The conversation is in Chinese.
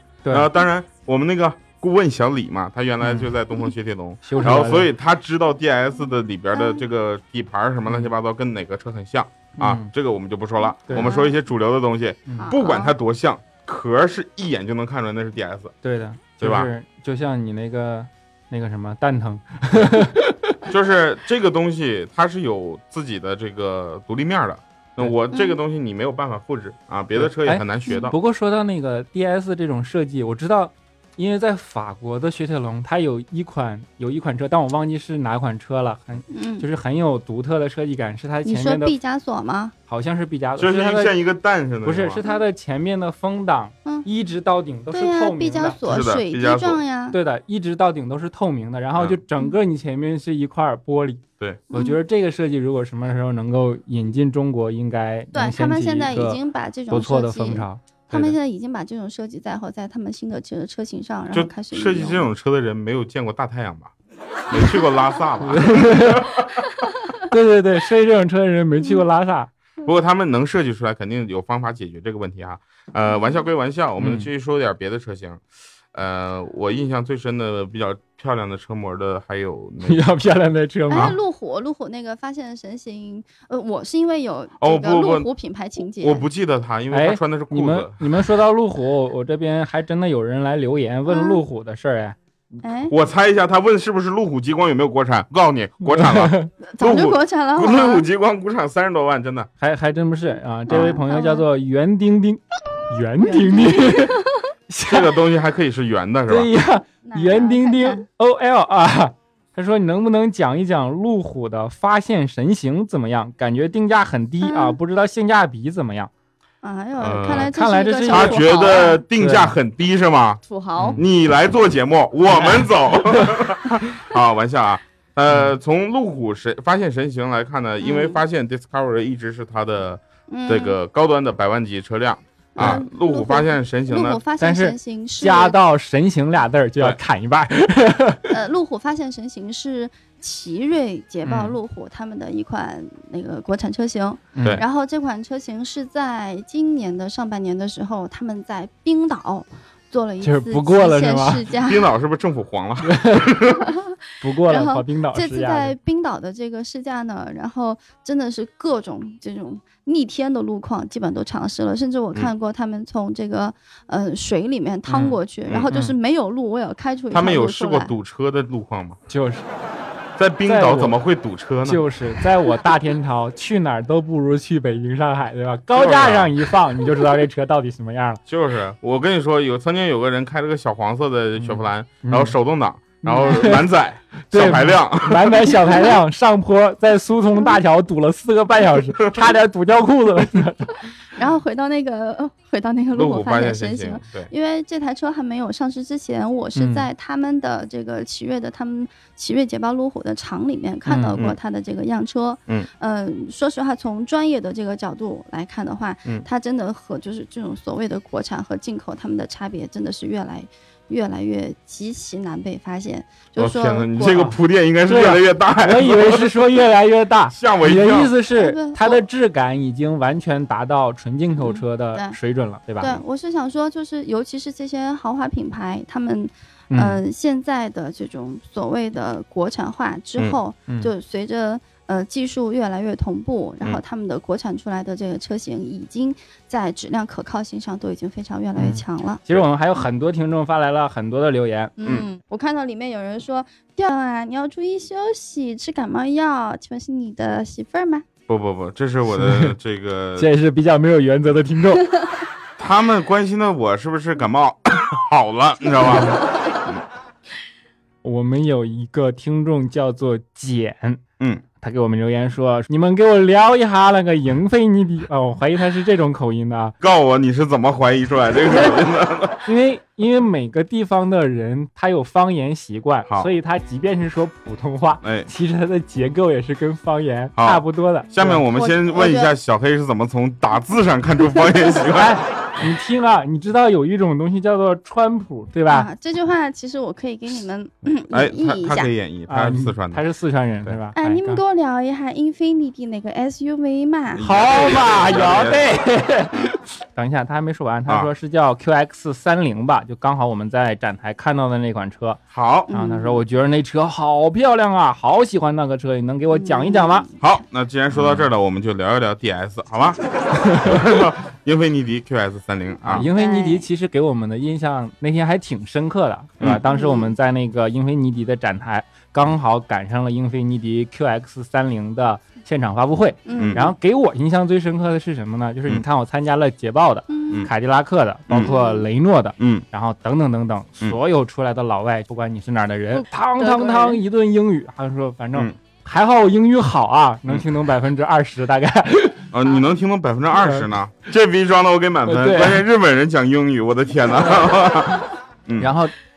对，然后当然我们那个顾问小李嘛，他原来嗯就在东风雪铁龙，修然成后来所了以他知道 DS 的里边的嗯这个底盘什么乱七八糟跟哪个车很像啊嗯，这个我们就不说了。对我们说一些主流的东西，嗯啊不管它多像，壳儿是一眼就能看出来那是 DS。对的，对就吧是就像你那个那个什么蛋疼，就是这个东西它是有自己的这个独立面儿的。那对嗯我这个东西你没有办法复制啊，别的车也哎很难学到。不过说到那个 DS 这种设计，我知道，因为在法国的雪铁龙，它有一款有一款车，但我忘记是哪款车了，很嗯，就是很有独特的设计感，是它你前说面的毕加索吗？好像是毕加索，就是它一个的像一个蛋似的那种啊，不是是它的前面的风挡，嗯一直到顶都是对呀透，毕明加的。索是的水毕滴加索状呀，对的，一直到顶都是透明的，然后就整个你前面是一块玻璃。嗯对，我觉得这个设计如果什么时候能够引进中国，应该能对他们掀起现一在已个经把这不种错设的计风，潮。他们对现在的已经把这种设计载好在他们新的车车型上，然后就开始设计运这用种车的人没有见过大太阳吧？ 没去过拉萨 吧？对对对，设计这种车的人没去过嗯拉萨，不过他们能设计出来，肯定有方法解决这个问题哈。呃，玩笑归玩笑，我们嗯继续说点别的车型。呃，我印象最深的比较漂亮的车模的还有 那比较漂亮的车哎，嘛。路虎，路虎那个发现神行，呃，我是因为有哦这不不个路虎品牌情节，我不记得他，因为他哎穿的是你裤们子。你们说到路虎，我这边还真的有人来留言问啊路虎的事儿哎，哎，我猜一下，他问是不是路虎极光有没有国产？告诉你，国产 了，早路就虎国产了，好路虎吗？极光国产三十多万，真的。还还真不是啊，这位啊朋友看叫完做袁丁丁，袁丁 丁，这个东西还可以是圆的，是 吧？对呀，哪个袁丁看看丁 OL 啊，他说你能不能讲一讲路虎的发现神行怎么样？感觉定价很低啊，嗯不知道性价比怎么样？哎呦，呃看来看来这这是是一一个他小个土土觉豪得啊定价很低是吗？土豪嗯，你来做节目，我们走。啊，玩笑啊。呃，从路虎神发现神行来看呢，因为嗯发现 Discovery 一直是它的嗯这个高端的百万级车辆啊嗯，路路虎虎发现神行路呢虎，发现但是神行是 加到“神行”俩字儿就要砍一半儿。呃，路虎发现神行是奇瑞、捷豹、嗯路虎他们的一款那个国产车型。对嗯然后这款车型是在今年的上半年的时候，他们在冰岛做了一就是次不过了极是限吗 试驾。冰岛是不是政府黄了？不过了然后跑冰岛这是次这样的在冰岛的这个试驾呢，然后真的是各种这种逆天的路况，基本都尝试了。甚至我看过他们从这个、呃水里面趟过去，嗯嗯然后就是没有路，我也要开出一条他们有路试出过来。堵车的路况吗？就是在冰在岛我怎么会堵车呢？就是在我大天朝去哪儿都不如去北京上海，对吧？高架上一放，你就知道这车到底什么样了。就是我跟你说，有曾经有个人开了个小黄色的雪佛兰，嗯然后手动挡，嗯然后满载对小排量，满载小排量上坡，在苏通大桥堵了四个半小时，差点堵掉裤子了。然后回到那个、呃回到那个路路虎口发发现先现先行行。。对，因为这台车还没有上市之前，我是嗯在他们的这个奇瑞的他们奇瑞捷豹路虎的厂里面看到嗯过嗯它的这个样车。嗯呃说实话，从专业的这个角度来看的话，嗯它真的和就是这种所谓的国产和进口它们的差别真的是越来越来越极其难被发现。就我是说哦天哪，国，你这个铺垫应该是越来越大呀！，我以为是说越来越大吓我一你的意跳。思是对它的质感已经完全达到纯进口车的嗯对水准了，对吧？对，我是想说，就是尤其是这些豪华品牌，他们嗯，呃、现在的这种所谓的国产化之嗯后，嗯就随着呃技术越来越同步，然后嗯他们的国产出来的这个车型已经在质量可靠性上都已经非常越来越嗯强了。其实我们还有很多听众发来了很多的留言，嗯嗯，我看到里面有人说调啊，你要注意休息，吃感冒药。请问是你的媳妇儿吗？不不不，这是我的 这个， 这是比较没有原则的听 众。他们关心的我是不是感冒 好了，你知道 吧？我们有一个听众叫做简，嗯，他给我们留言说：“你们给我撩一哈那个英菲尼迪。”哦，我怀疑他是这种口音的啊， 告我你是怎么怀疑出来这个口音的？因为因为每个地方的人他有方言习惯好，所以他即便是说普通话，哎，其实它的结构也是跟方言好差不多的。下面我们我先我问一觉下得小黑是怎么从打字上看出方言习对吧惯？ 哎，你听啊，你知道有一种东西叫做川普，对吧？啊，这句话其实我可以给你们 哎，演绎一他他下可。以演绎，啊，他是四川他的。是四川人，对对吧？哎，你们给刚我聊一下 Infinity 那个 SUV 嘛？哎好 嘛，姚贝。 等一下，他还没说完，啊他说是叫 QX 三零吧，就刚好我们在展台看到的那款车。好然后他嗯说，我觉得那车好漂亮啊，好喜欢那个车，你能给我讲一讲吗？嗯好，那既然说到这嗯儿了，我们就聊一聊 DS，好 吧？英菲尼迪 QS 三零啊，英菲尼迪对其实给我们的印象那天还挺深刻的，对吧？嗯当时我们在那个英菲尼迪的展台，刚好赶上了英菲尼迪 QX 三零的现场发布会。嗯然后给我印象最深刻的是什么呢？就是你嗯看我参加了捷豹的、嗯凯迪拉克的，包嗯括雷诺的，嗯，然后等等等等，嗯所有出来的老外，不管你是哪儿的人不，汤德国汤人汤一顿英语，他说反正嗯还好我英语好啊，能嗯听懂百分之二十大概。啊，你能听懂百分之二十呢？这逼装的我给满分。啊呃对啊关键日本人讲英语，我的天 哪！嗯然后